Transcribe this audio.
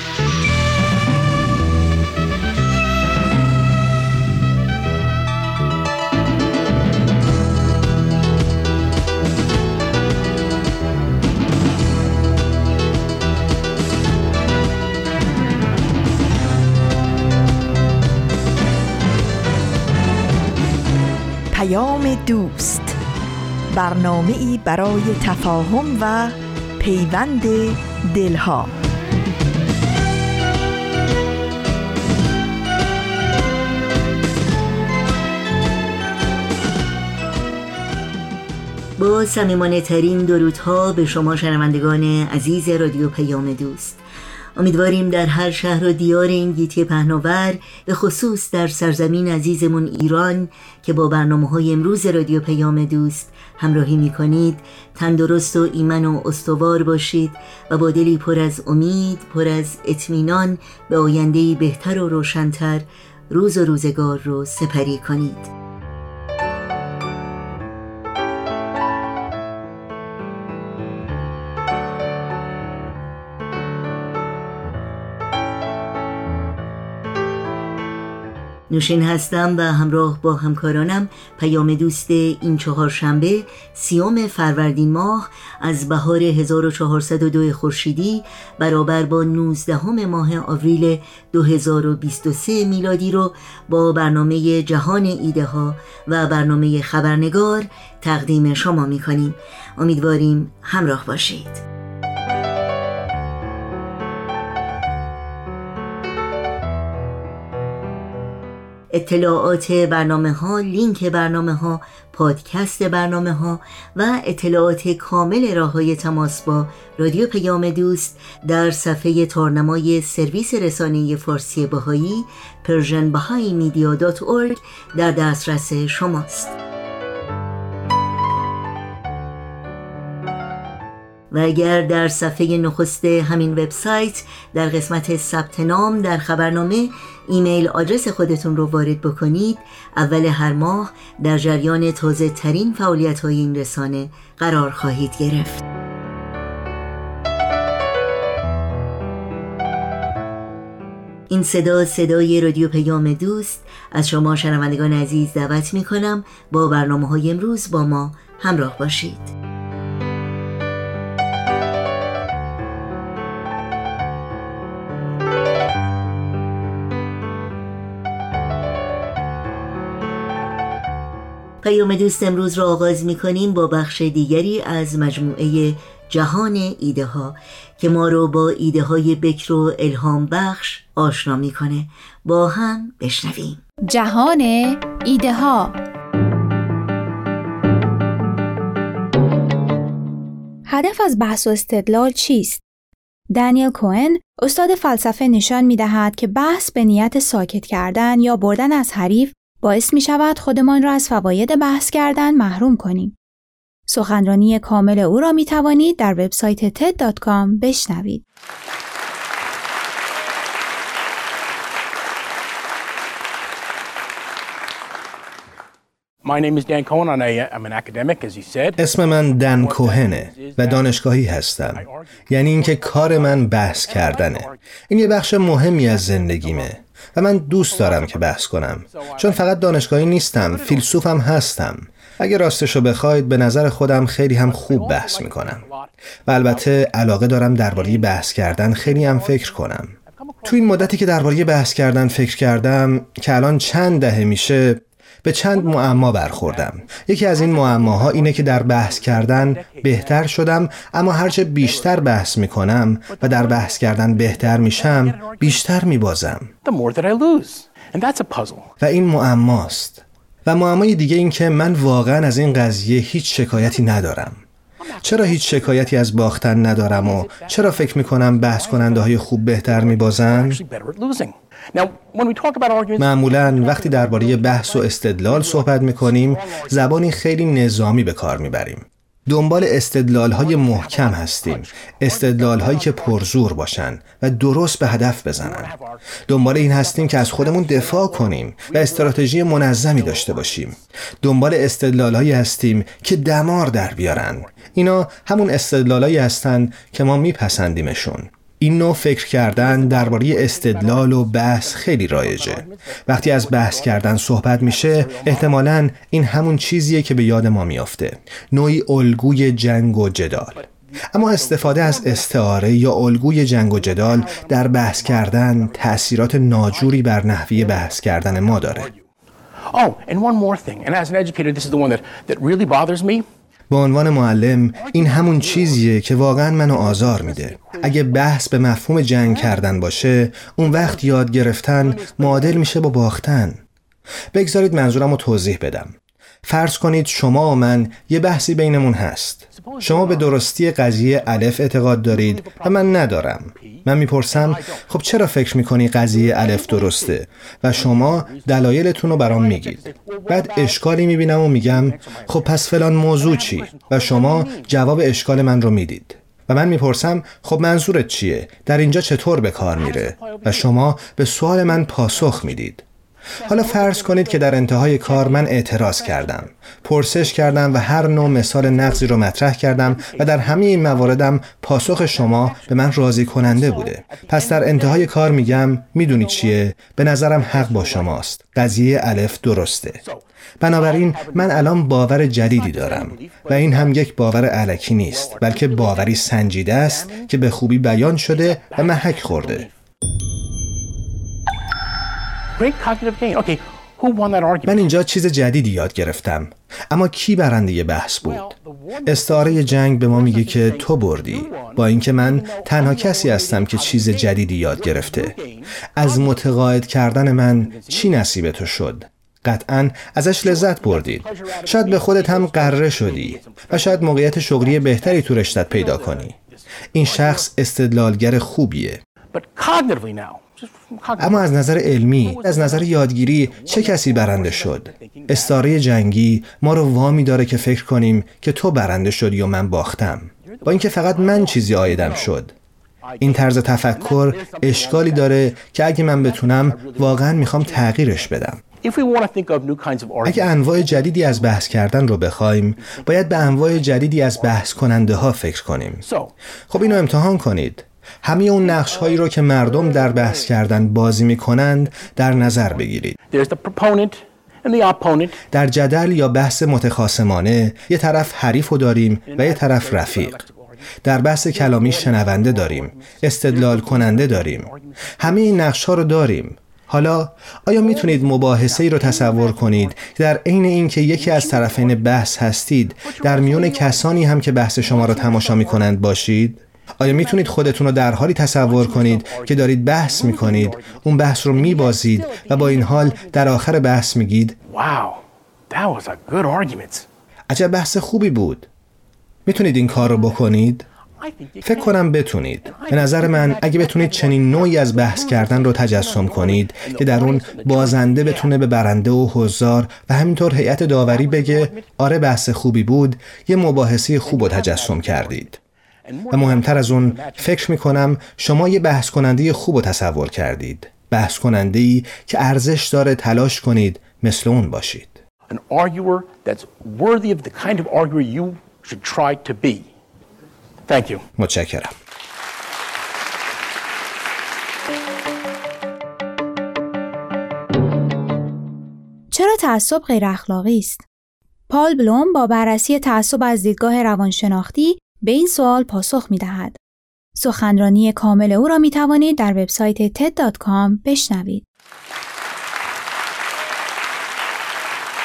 دوست. برنامه ای برای تفاهم و پیوند دلها. با سمیمانه ترین درودها به شما شنوندگان عزیز رادیو پیام دوست. امیدواریم در هر شهر و دیار این گیتی پهناور به خصوص در سرزمین عزیزمون ایران که با برنامه های امروز رادیو پیام دوست همراهی می کنید تندرست و ایمن و استوار باشید و با دلی پر از امید پر از اطمینان به آیندهی بهتر و روشنتر روز و روزگار رو سپری کنید. نوشین هستم و همراه با همکارانم پیام دوست این چهار شنبه سیوم فروردین ماه از بهار 1402 خورشیدی برابر با 19 ماه آوریل 2023 میلادی رو با برنامه جهان ایده ها و برنامه خبرنگار تقدیم شما می کنیم امیدواریم همراه باشید. اطلاعات برنامه ها، لینک برنامه ها، پادکست برنامه ها و اطلاعات کامل راه های تماس با رادیو پیام دوست در صفحه تارنمای سرویس رسانه فارسی بهایی persianbahaimedia.org در دسترس شماست. و اگر در صفحه نخست همین وبسایت در قسمت ثبت نام در خبرنامه ایمیل آدرس خودتون رو وارد بکنید. اول هر ماه در جریان تازه ترین فعالیت های این رسانه قرار خواهید گرفت. این صدا صدای رادیو پیام دوست. از شما شنوندگان عزیز دعوت می کنم با برنامه های امروز با ما همراه باشید. پیام دوست امروز را آغاز می کنیم با بخش دیگری از مجموعه جهان ایده ها که ما رو با ایده های بکر و الهام بخش آشنا می‌کنه با هم بشنویم. جهان ایده ها هدف از بحث و استدلال چیست؟ دانیل کوهن استاد فلسفه نشان می دهد که بحث به نیت ساکت کردن یا بردن از حریف باعث می شود خودمان را از فواید بحث کردن محروم کنیم. سخنرانی کامل او را می توانید در وبسایت ted.com بشنوید. اسم من دن کوهنه و دانشگاهی هستم. یعنی اینکه کار من بحث کردنه. این یه بخش مهمی از زندگیمه. و من دوست دارم که بحث کنم. چون فقط دانشگاهی نیستم فیلسوفم هستم. اگر راستشو بخواید به نظر خودم خیلی هم خوب بحث می‌کنم. و البته علاقه دارم درباره بحث کردن خیلی هم فکر کنم. تو این مدتی که درباره بحث کردن فکر کردم که الان چند دهه میشه به چند معما برخوردم. یکی از این معماها اینه که در بحث کردن بهتر شدم اما هرچه بیشتر بحث می‌کنم و در بحث کردن بهتر میشم بیشتر میبازم. و این معماست. و معمای دیگه این که من واقعا از این قضیه هیچ شکایتی ندارم. چرا هیچ شکایتی از باختن ندارم و چرا فکر می‌کنم بحث کننده های خوب بهتر میبازن؟ معمولا وقتی درباره بحث و استدلال صحبت می‌کنیم زبانی خیلی نظامی به کار می‌بریم. دنبال استدلال های محکم هستیم. استدلال هایی که پرزور باشن و درست به هدف بزنن. دنبال این هستیم که از خودمون دفاع کنیم و استراتژی منظمی داشته باشیم. دنبال استدلال هایی هستیم که دمار در بیارن. اینا همون استدلال هایی هستن که ما میپسندیمشون. این نوع فکر کردن درباره استدلال و بحث خیلی رایجه. وقتی از بحث کردن صحبت میشه احتمالا این همون چیزیه که به یاد ما میافته. نوعی الگوی جنگ و جدال. اما استفاده از استعاره یا الگوی جنگ و جدال در بحث کردن تأثیرات ناجوری بر نحوی بحث کردن ما داره. Oh, and one more thing, and as an educator, this is the one that, that really bothers me. به عنوان معلم این همون چیزیه که واقعا منو آزار میده. اگه بحث به مفهوم جنگ کردن باشه اون وقت یاد گرفتن معادل میشه با باختن. بگذارید منظورم رو توضیح بدم. فرض کنید شما و من یه بحثی بینمون هست. شما به درستی قضیه الف اعتقاد دارید و من ندارم. من می‌پرسم خب چرا فکر می‌کنی قضیه الف درسته؟ و شما دلایلتون رو برام میگید. بعد اشکالی می‌بینم و میگم خب پس فلان موضوع چی؟ و شما جواب اشکال من رو می‌دید. و من می‌پرسم خب منظورت چیه؟ در اینجا چطور به کار میره؟ و شما به سوال من پاسخ می‌دید. حالا فرض کنید که در انتهای کار من اعتراض کردم. پرسش کردم و هر نوع مثال نقضی رو مطرح کردم و در همه این مواردم پاسخ شما به من راضی کننده بوده. پس در انتهای کار میگم می‌دونی چیه؟ به نظرم حق با شماست. قضیه الف درسته. بنابراین من الان باور جدیدی دارم و این هم یک باور علکی نیست بلکه باوری سنجیده است که به خوبی بیان شده و محک خورده. Great cognitive gain. Okay, who won that argument? من اینجا چیز جدیدی یاد گرفتم. اما کی برنده بحث بود؟ استعاره جنگ به ما میگه که تو بردی. با اینکه من تنها کسی هستم که چیز جدیدی یاد گرفته. از متقاعد کردن من چی نصیب تو شد؟ قطعا ازش لذت بردید. شاید به خودت هم قره شدی و شاید موقعیت شغلی بهتری تو رشتت پیدا کنی. این شخص استدلالگر خوبیه. But cognitively now, اما از نظر علمی از نظر یادگیری چه کسی برنده شد؟ استاره جنگی ما رو وامی داره که فکر کنیم که تو برنده شدی و من باختم. با اینکه فقط من چیزی آیدم شد. این طرز تفکر اشکالی داره که اگه من بتونم واقعا می‌خوام تغییرش بدم. If we want to think of new kinds of اگه انواع جدیدی از بحث کردن رو بخوایم باید به انواع جدیدی از بحث کننده ها فکر کنیم. خب اینو امتحان کنید. همه اون نقش هایی رو که مردم در بحث کردن بازی می کنند در نظر بگیرید. در جدل یا بحث متخاصمانه یه طرف حریف رو داریم و یه طرف رفیق. در بحث کلامی شنونده داریم استدلال کننده داریم. همه این نقش ها رو داریم. حالا آیا می‌تونید مباحثه ای رو تصور کنید که در عین اینکه یکی از طرفین بحث هستید در میون کسانی هم که بحث شما را تماشا می کنند باشید؟ آیا می‌تونید خودتون رو در حالی تصور کنید که دارید بحث می کنید اون بحث رو میبازید و با این حال در آخر بحث میگید؟ Wow, that was a good argument. عجب بحث خوبی بود. می‌تونید این کار رو بکنید؟ فکر. کنم بتونید. به نظر من اگه بتونید چنین نوعی از بحث کردن رو تجسم کنید که در اون بازنده بتونه به برنده و حضار و همینطور هیئت داوری بگه آره بحث خوبی بود یه مباحثه خوب رو تجسم کردید. و مهمتر از اون فکر می‌کنم شما یه بحث کننده خوب رو تصور کردید بحث کننده ای که ارزش داره تلاش کنید مثل اون باشید An arguer that's worthy of the kind of arguer you should try to be. Thank you. متشکرم چرا تعصب غیر اخلاقی است؟ پال بلوم با بررسی تعصب از دیدگاه روانشناختی به این سوال پاسخ می دهد. سخنرانی کامل او را می توانید در وبسایت TED.com بشنوید.